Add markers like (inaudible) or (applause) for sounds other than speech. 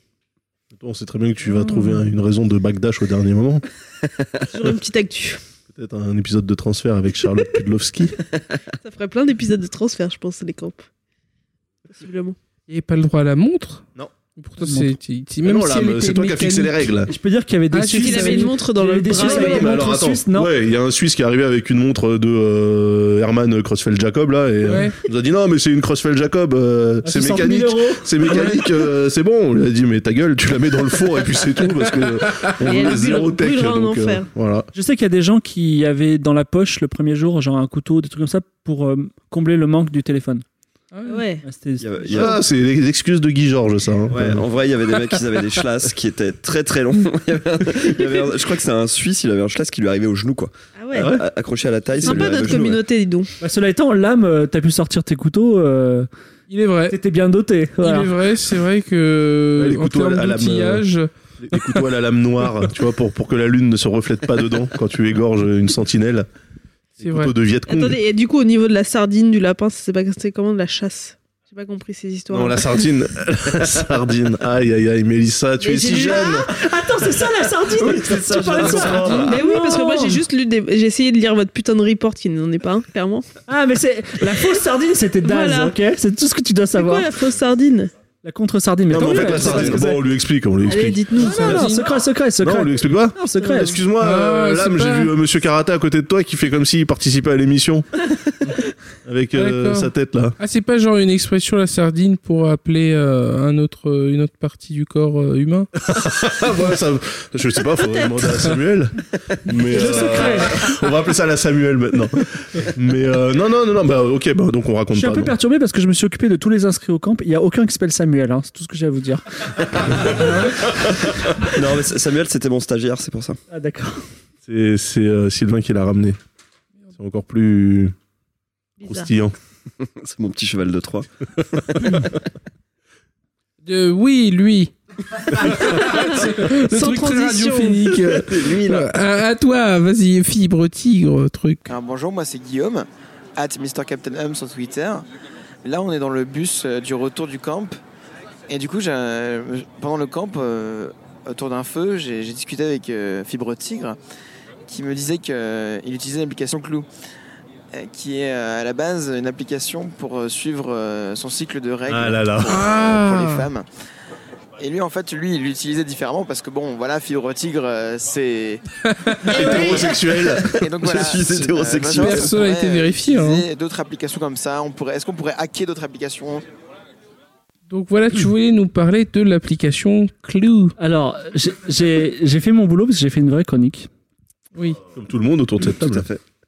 Toi, on sait très bien que tu vas trouver Ah. un- une raison de backdash au dernier moment. Toujours une petite actu. Peut-être un épisode de transfert avec Charlotte Pudlowski. Ça ferait plein d'épisodes de transfert, je pense, les camps. Possiblement. Il n'y avait pas le droit à la montre Non. Pourtant, Montre. c'est tu- tu- Mais même non, si là, elle mais était c'est toi qui as fixé les mécanique- règles. Je peux dire qu'il y avait des Ah, Suisses. qu'il avait une montre dans Il y le avait des bras, Suisses avec ouais. des Mais montres Bah, Alors attends, suisses, non. ouais, il y a un Suisse qui est arrivé avec une montre de euh, Herman Crossfeld Jacob là et euh, Ouais. il nous a dit non mais c'est une Crossfeld Jacob, euh, Ah, c'est 60 000 mécanique, euros. c'est mécanique, euh, c'est bon. On lui a dit mais ta gueule, tu la mets dans le four et puis c'est tout parce que euh, on Et elle est zéro brûle- tech brûlera en donc euh, enfer. voilà. Je sais qu'il y a des gens qui avaient dans la poche le premier jour, genre un couteau, des trucs comme ça, pour euh, combler le manque du téléphone. Ah Ouais. Il y a- Ah, c'est les excuses de Guy Georges ça. hein. Ouais, en vrai, il y avait des mecs qui (laughs) avaient des chlasses qui étaient très très longs. (laughs) Il y avait un- il y avait un- je crois que c'est un Suisse, il avait un chlasse qui lui arrivait au genou, quoi. Euh, Ah ouais. A- Accroché à la taille, ça lui Sympa arrivait au notre genou, ouais. communauté, dis donc. Bah, cela étant, l'âme, euh, t'as pu sortir tes couteaux. euh, Il est vrai. T'étais bien hein. doté. voilà. Il est vrai, c'est vrai que Euh, euh, Ouais, les en couteaux à la- euh, termes à la- d'outillage, Les, les couteaux à la lame noire, tu vois pour pour que la lune ne se reflète pas dedans quand tu égorges une sentinelle. C'est Couteau de Viet Cong. Attendez, et du coup, au niveau de la sardine, du lapin, ça s'est pas passé comment de la chasse J'ai pas compris ces histoires. Non, la (laughs) sardine. la sardine. Aïe, aïe, aïe, Mélissa, tu Mais es j'ai si lu- jeune. Attends, c'est ça la sardine Oui, c'est ça, Tu parles je de comprends. sardine Mais oui, parce que moi j'ai juste lu des... J'ai essayé de lire votre putain de report qui n'en est pas un, clairement. Ah, mais c'est. La fausse sardine, c'était daze, Voilà. ok C'est tout ce que tu dois savoir. Quoi, la fausse sardine La contre-sardine, mais Non, mais tant en mieux, fait, la elle sait pas ce sardine. que Bon, on lui explique, on lui Allez, explique. dites-nous, Non, sardine. non, secret, secret, secret. Non, on lui explique pas Non, secret. Excuse-moi, Ah, euh, c'est l'âme, j'ai pas- vu euh, Monsieur Karata à côté de toi qui fait comme s'il participait à (laughs) l'émission. Avec euh, D'accord. sa tête, là. Ah, c'est pas genre une expression la sardine pour appeler euh, un autre, euh, une autre partie du corps euh, humain (laughs) Ah, ouais, ça- je sais pas, faudrait demander à Samuel. Mais, euh, on va appeler ça la Samuel maintenant. Mais euh, non, non, non, non, bah ok, bah, donc on raconte Je suis pas. un peu non. perturbé parce que je me suis occupé de tous les inscrits au camp. Il n'y a aucun qui s'appelle Samuel, hein, c'est tout ce que j'ai à vous dire. (laughs) Non, mais Samuel, c'était mon stagiaire, c'est pour ça. Ah, d'accord. C'est- C'est euh, Sylvain qui l'a ramené. C'est encore plus croustillant. (laughs) c'est mon petit cheval (laughs) de Troie. (laughs) Euh, Oui, (laughs) lui. Sans transition. Lui, Euh, À, à toi, vas-y, fibre tigre, truc. Ah, bonjour, moi c'est Guillaume, at Mr. Captain Hum sur Twitter. Là, on est dans le bus euh, du retour du camp. Et du coup, j'ai, euh, pendant le camp, euh, autour d'un feu, j'ai j'ai discuté avec euh, Fibre Tigre qui me disait qu'il utilisait l'application Clou, euh, qui est euh, à la base une application pour euh, suivre euh, son cycle de règles Ah là là. Pour, euh, pour Ah. les femmes. Et lui, en fait, lui, il l'utilisait différemment parce que bon, voilà, Fibre Tigre, euh, c'est Hétérosexuel. et donc voilà. Je suis hétérosexuel. Euh, Personne n'a on pourrait, été euh, vérifié, hein. utiliser D'autres applications comme ça, on pourrait. Est-ce qu'on pourrait hacker d'autres applications Donc voilà, tu voulais nous parler de l'application Clue. Alors, j'ai- j'ai j'ai fait mon boulot parce que j'ai fait une vraie chronique. Oui. Comme tout le monde autour de cette table.